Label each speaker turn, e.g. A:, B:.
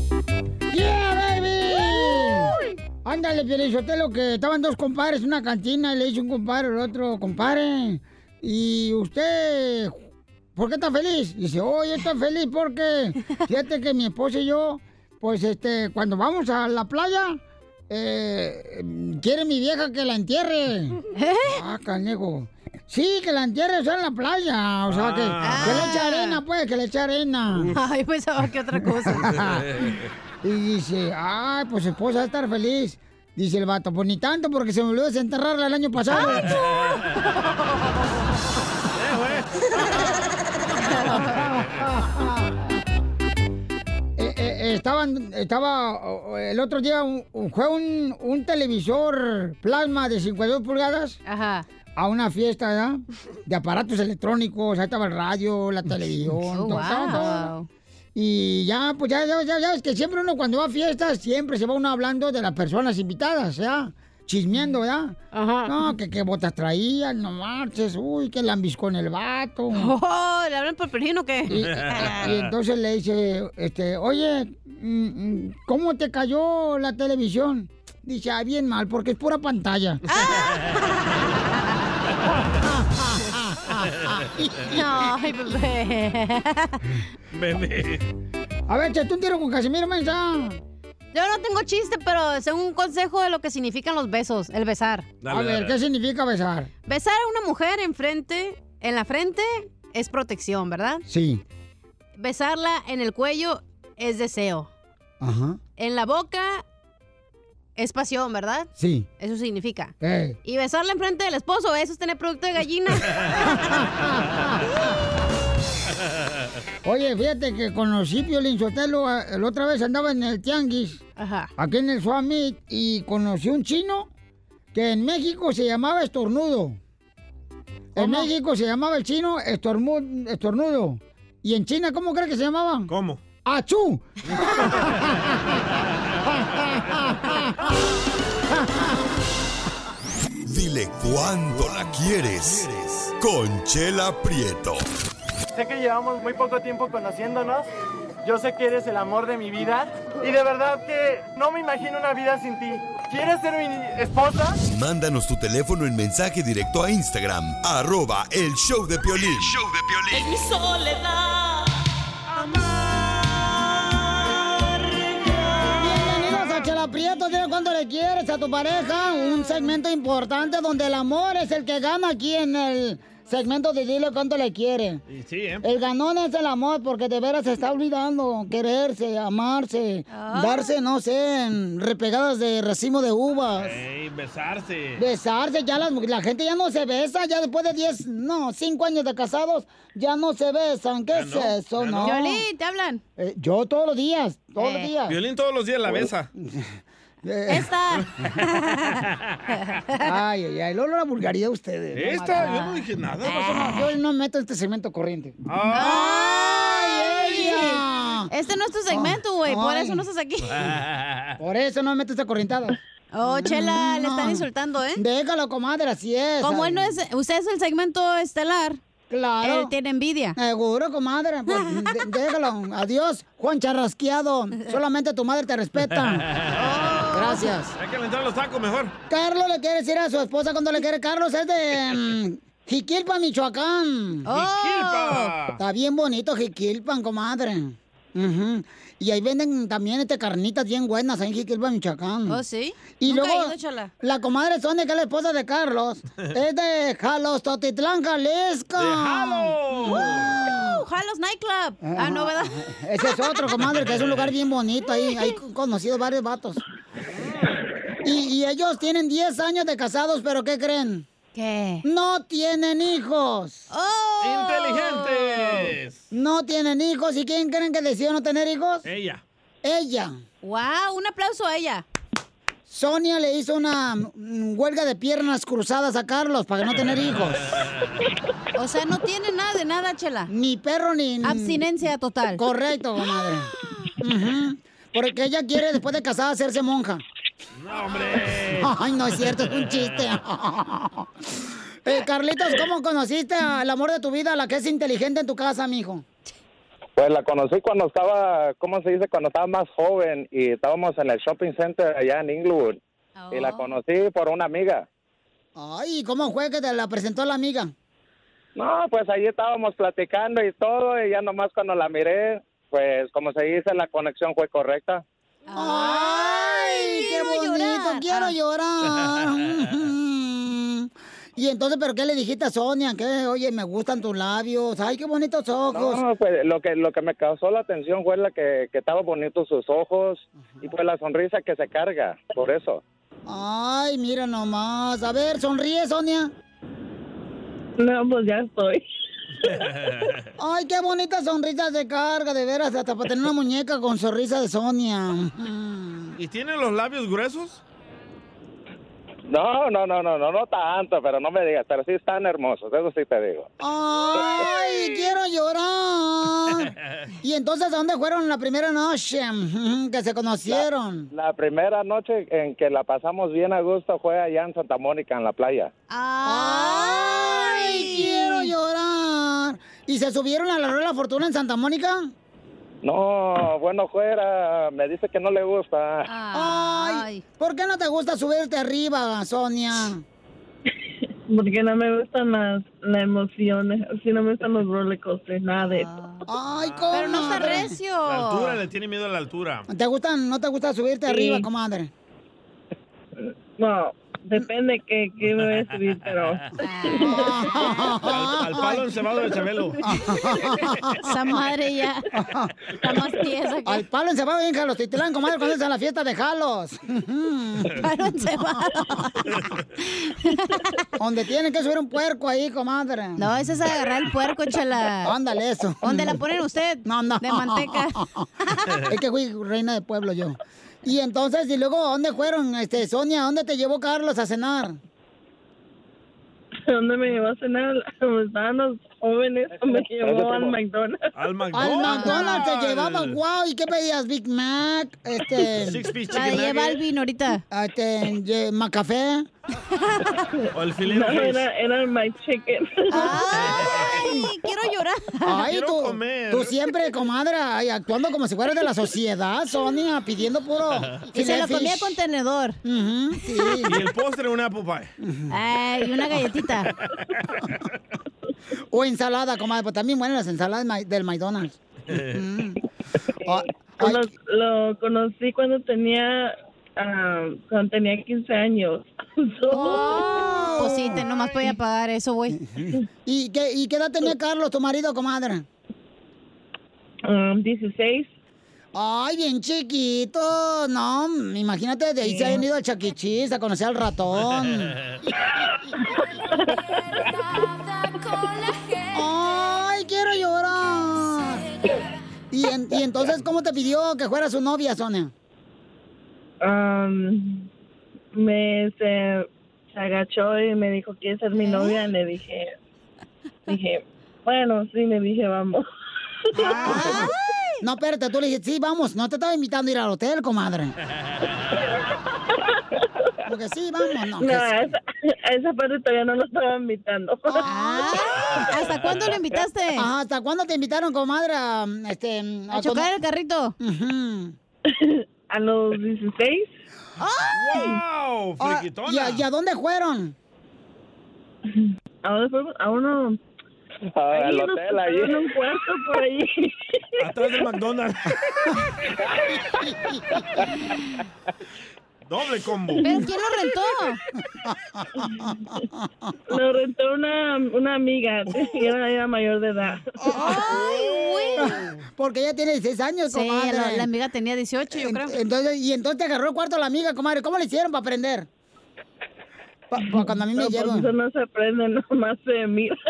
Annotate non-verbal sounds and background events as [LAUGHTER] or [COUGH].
A: ¡Yeah, baby! Ándale, Pielizotelo, que estaban dos compadres en una cantina y le dice un compadre al otro, compadre, ¿y usted por qué está feliz? Dice, oh, yo estoy feliz porque fíjate que mi esposa y yo, pues este, cuando vamos a la playa, eh, quiere mi vieja que la entierre.
B: ¿Eh?
A: Ah, canego. Sí, que la entierre o sea, en la playa. O sea, que, que le eche arena, pues, que le eche arena.
B: Ah. Ay, pensaba que otra
A: [LAUGHS]
C: [LAUGHS]
B: cosa.
A: Y dice, ay, pues esposa va a estar feliz. Dice el vato, pues ni tanto porque se me olvidó desenterrarla el año pasado.
D: [LAUGHS]
A: [LAUGHS] Eh, eh, estaban, estaba, o- o el otro día un- un- fue un, un televisor plasma de 52 pulgadas a una fiesta, ¿verdad? De aparatos electrónicos, ahí estaba el
B: [LAUGHS]
A: radio, la televisión,
B: Oh,
A: todo, estaba todo.
B: wow.
A: Y ya, pues ya, ya, ya, ya, es que siempre uno cuando va a fiestas, siempre se va uno hablando de las personas invitadas, ¿ya? Chismeando, ¿verdad? No, que qué botas traían, no marches, uy, que lambiscón el
B: [LAUGHS]
A: vato.
B: Oh, ¿le hablan por pelín o qué?
A: Y,
B: [LAUGHS]
A: y- y entonces le dice, este, oye, mm, mm, ¿cómo te cayó la televisión? Dice, ah, bien mal, porque es pura pantalla.
B: Ay, bebé.
D: Bebé.
A: A ver, échate un tiro con Casimiro Mensa.
B: Yo no tengo chiste, pero es un consejo de lo que significan los besos, el besar.
A: Dale, A ver, dale. ¿qué significa besar?
B: Besar a una mujer en frente, en la frente, es protección, ¿verdad?
A: Sí.
B: Besarla en el cuello es deseo.
A: Ajá.
B: En la boca es pasión, ¿verdad?
A: Sí.
B: Eso significa.
A: Ey.
B: Y besarla en frente del esposo, eso es tener producto de
A: [LAUGHS]
B: gallina.
A: Oye, fíjate que conocí Piolín Sotelo, eh, la otra vez andaba en el Tianguis,
B: Ajá.
A: aquí en el Suamit, y conocí un chino que en México se llamaba Estornudo. En México se llamaba el chino estormu- Estornudo. ¿Y en China cómo crees que se llamaba?
D: ¿Cómo?
A: ¡Achú!
E: Dile cuándo la quieres. Conchela Prieto.
F: Sé que llevamos muy poco tiempo conociéndonos. Yo sé que eres el amor de mi vida. Y de verdad que no me imagino una vida sin ti. ¿Quieres ser mi esposa?
E: Mándanos tu teléfono en mensaje directo a Instagram, arroba el show de Piolín.
G: Es mi soledad.
A: Bienvenidos a Chela Prieto, dile cuánto le quieres a tu pareja. Un segmento importante donde el amor es el que gana aquí en el segmento de dile cuánto le quiere.
D: Y sí, ¿eh?
A: El ganón es el amor porque de veras se está olvidando quererse, amarse,
D: Ah.
A: darse, no sé, en repegadas de racimo de uvas.
D: Ey, besarse.
A: Besarse, ya las mu- la gente ya no se besa, ya después de 10, no, 5 años de casados, ya no se besan. ¿Qué es eso? No.
B: Yoli, te hablan. Eh.
A: Eh, yo todos los días, todos los días.
D: Violín todos los días la [LAUGHS] besa.
A: Eh. [LAUGHS] ay, ay, ay. Lolo, la vulgaridad de ustedes.
D: Esta,
A: manches.
D: yo no dije nada.
A: Ah, Yo no meto este segmento corriente.
D: ¡Ay,
A: ¡Ay, ey,
B: Este no es tu
A: [LAUGHS]
B: segmento, güey. Por eso no estás
D: [LAUGHS]
B: aquí.
A: Por eso no me metes a corrientada.
B: Oh, Chela, le están insultando, ¿eh?
A: Déjalo, comadre, así es.
B: Como él no es. Usted es el segmento estelar.
A: Claro.
B: Él tiene envidia.
A: Seguro,
B: [LAUGHS]
A: comadre. Pues, de- déjalo. Adiós, Juan Charrasqueado. Solamente tu madre te
D: [LAUGHS]
A: respeta. Gracias.
D: Hay que alentar los tacos
A: [LAUGHS]
D: mejor.
A: Carlos le quiere decir a su esposa cuando le quiere. Carlos es de mm, Jiquilpan, Michoacán.
D: Oh. Jiquilpan.
A: Está bien bonito Jiquilpan, comadre. Ujú. Y ahí venden también este carnitas bien buenas ahí en Jiquilpan, Michoacán.
B: Oh, sí.
A: Y
B: Nunca he
A: luego,
B: ido, chala.
A: la comadre Sonia, que es la esposa de Carlos,
B: [LAUGHS]
A: es de Jalos, Totitlán, Jalisco.
B: ¡De Jalos! ¡Woo! ¡Jalos Nightclub! Ah, no, ¿verdad?
A: Ese es otro, comadre, que es un lugar bien bonito ahí. Ahí he conocido varios vatos. Y, y ellos tienen 10 años de casados, pero ¿qué creen?
B: ¿Qué? ¡Oh!
A: No tienen hijos.
D: ¡Inteligentes!
A: No tienen hijos. ¿Y quién creen que decidió no tener hijos?
D: Ella.
A: Ella.
B: ¡Wow! Un aplauso a ella.
A: Sonia le hizo una mm, huelga de piernas cruzadas a Carlos para no tener hijos.
B: O sea, no tiene nada de nada, Chela.
A: Ni perro ni...
B: Abstinencia total.
A: Correcto, comadre. Ujú. Porque ella quiere, después de casada, hacerse monja.
D: ¡No, hombre!
A: [LAUGHS] Ay, no es cierto, es un chiste. [LAUGHS] Eh, Carlitos, ¿cómo conociste al amor de tu vida, a la que es inteligente en tu casa, mijo?
H: Pues la conocí cuando estaba, ¿cómo se dice? Cuando estaba más joven y estábamos en el shopping center allá en Inglewood. Y
A: Oh.
H: la conocí por una amiga.
A: Ay, ¿cómo fue que te la presentó la amiga?
H: No, pues ahí estábamos platicando y todo, y ya nomás cuando la miré, pues como se dice, la conexión fue correcta.
A: Ay, qué bonito, quiero
H: Ah.
A: llorar. Mm.
H: [LAUGHS]
A: Y entonces, ¿pero qué le dijiste a Sonia? Que, oye, me gustan tus labios. Ay, qué bonitos ojos.
H: No, pues lo que, lo que me causó la atención fue la que, que estaba bonito sus ojos y pues la sonrisa que se carga, por eso.
A: Ay, mira nomás. A ver, sonríe, Sonia.
C: No, pues ya estoy.
A: Ay, qué bonita sonrisa de carga, de veras, hasta para tener una muñeca con sonrisa de Sonia.
D: ¿Y tiene los labios gruesos?
H: No, no, no, no, no, no tanto, pero no me digas, pero sí están hermosos, eso sí te digo.
A: Ay, quiero llorar. Y entonces, ¿a dónde fueron la primera noche mm, que se conocieron?
H: La primera noche en que la pasamos bien a gusto fue allá en Santa Mónica, en la playa.
A: Ay, quiero llorar. ¿Y se subieron a la rueda de la fortuna en Santa Mónica?
H: No, bueno, fuera, me dice que no le gusta.
A: Ah. Ay, ¿por qué no te gusta subirte arriba, Sonia?
C: Porque no me gustan las, las emociones. Así no me gustan los roller coasters, nada de eso.
A: Ay, ¿cómo? Pero no está recio.
D: La altura, le tiene miedo a
A: [LAUGHS]
D: la altura.
A: ¿Te gustan, no te gusta subirte
C: Sí.
A: arriba, comadre?
C: No, depende que, que me voy a subir, pero.
D: [LAUGHS] Al, al palo encebado
A: [LAUGHS]
D: de Chabelo.
A: Ah,
B: Esa madre ya. Está más tiesa que-
A: Al palo encebado bien, Jalos. Titlán, comadre, cuando es a la fiesta de Jalos. palo
B: encebado.
A: Donde tienen que subir un puerco ahí, comadre.
B: No, ese es agarrar el puerco, chala.
A: Ándale, eso.
B: ¿Dónde la ponen usted?
A: No, no.
B: De manteca.
A: es que fui reina de pueblo yo. Y entonces, y luego, ¿dónde fueron, este, Sonia? ¿Dónde te llevó Carlos a cenar?
C: [LAUGHS] ¿Dónde me llevó a cenar? [LAUGHS] Como estaban los jóvenes, me llevó al McDonald's. [LAUGHS]
D: Al
A: Al McDonald's te llevaba, wow, ¿y qué pedías? Big Mac, este...
D: [LAUGHS] Six Piece La Chicken lleva Nugget.
A: Alvin ahorita. Este, ye- Macafé.
D: O el filete.
C: No, era, era el McChicken.
B: Ay, quiero llorar.
A: Ay, tú, tú siempre, comadre, ay, actuando como si fueras de la sociedad, Sonia, pidiendo puro.
B: Y se lo comía con
A: tenedor. sí.
D: Y el postre, una apple pie.
B: Ay, y una galletita.
A: O ensalada, comadre, pues también buenas las ensaladas ma- del McDonald's. Ah,
C: Lo, lo conocí cuando tenía. ah, cuando tenía 15 años.
B: Pues sí, te- nomás podía pagar eso, güey.
A: ¿Y qué, ¿Y qué edad tenía Carlos, tu marido, comadre?
C: 16.
A: Ay, bien chiquito. No, imagínate, de ahí se han ido al chaquichis a conocer al ratón. Ay, quiero llorar. Y, en- y entonces, ¿cómo te pidió que fuera su novia, Sonia?
C: um, me se, se agachó y me dijo, ¿quieres ser
A: ¿Eh?
C: mi novia? Y le dije, dije, bueno, sí, le dije, vamos.
A: No, espérate, tú le dijiste, sí, vamos, no te estaba invitando a ir al hotel, comadre. Porque sí, vamos, no.
C: No, a esa, a esa parte todavía no lo estaba invitando.
A: Ah, ¿Hasta cuándo lo invitaste? ¿Hasta cuándo te invitaron, comadre, a, este,
B: A chocar el carrito.
C: A los 16.
A: ¡Wow! ¿Y a, y a dónde fueron?
C: ¿A dónde fuimos? A uno.
H: Ah,
C: ahí
H: el
C: nos
H: hotel
C: pusieron
H: ahí.
C: En un cuarto por ahí.
D: [LAUGHS] Atrás
A: [LAUGHS]
D: del McDonald's. Doble combo.
C: rentó? Lo rentó una, una amiga. Y era, era mayor de edad.
A: ¡Ay, güey! Porque ella tiene 16 años,
B: Sí,
A: comadre.
B: la- la
A: amiga tenía 18, yo creo. Entonces, y entonces te agarró el cuarto la amiga, comadre. ¿Cómo le hicieron para aprender? Pa- pa- cuando a mí me
C: No, pues,
A: llevan.
C: eso no se aprende, nomás se mira.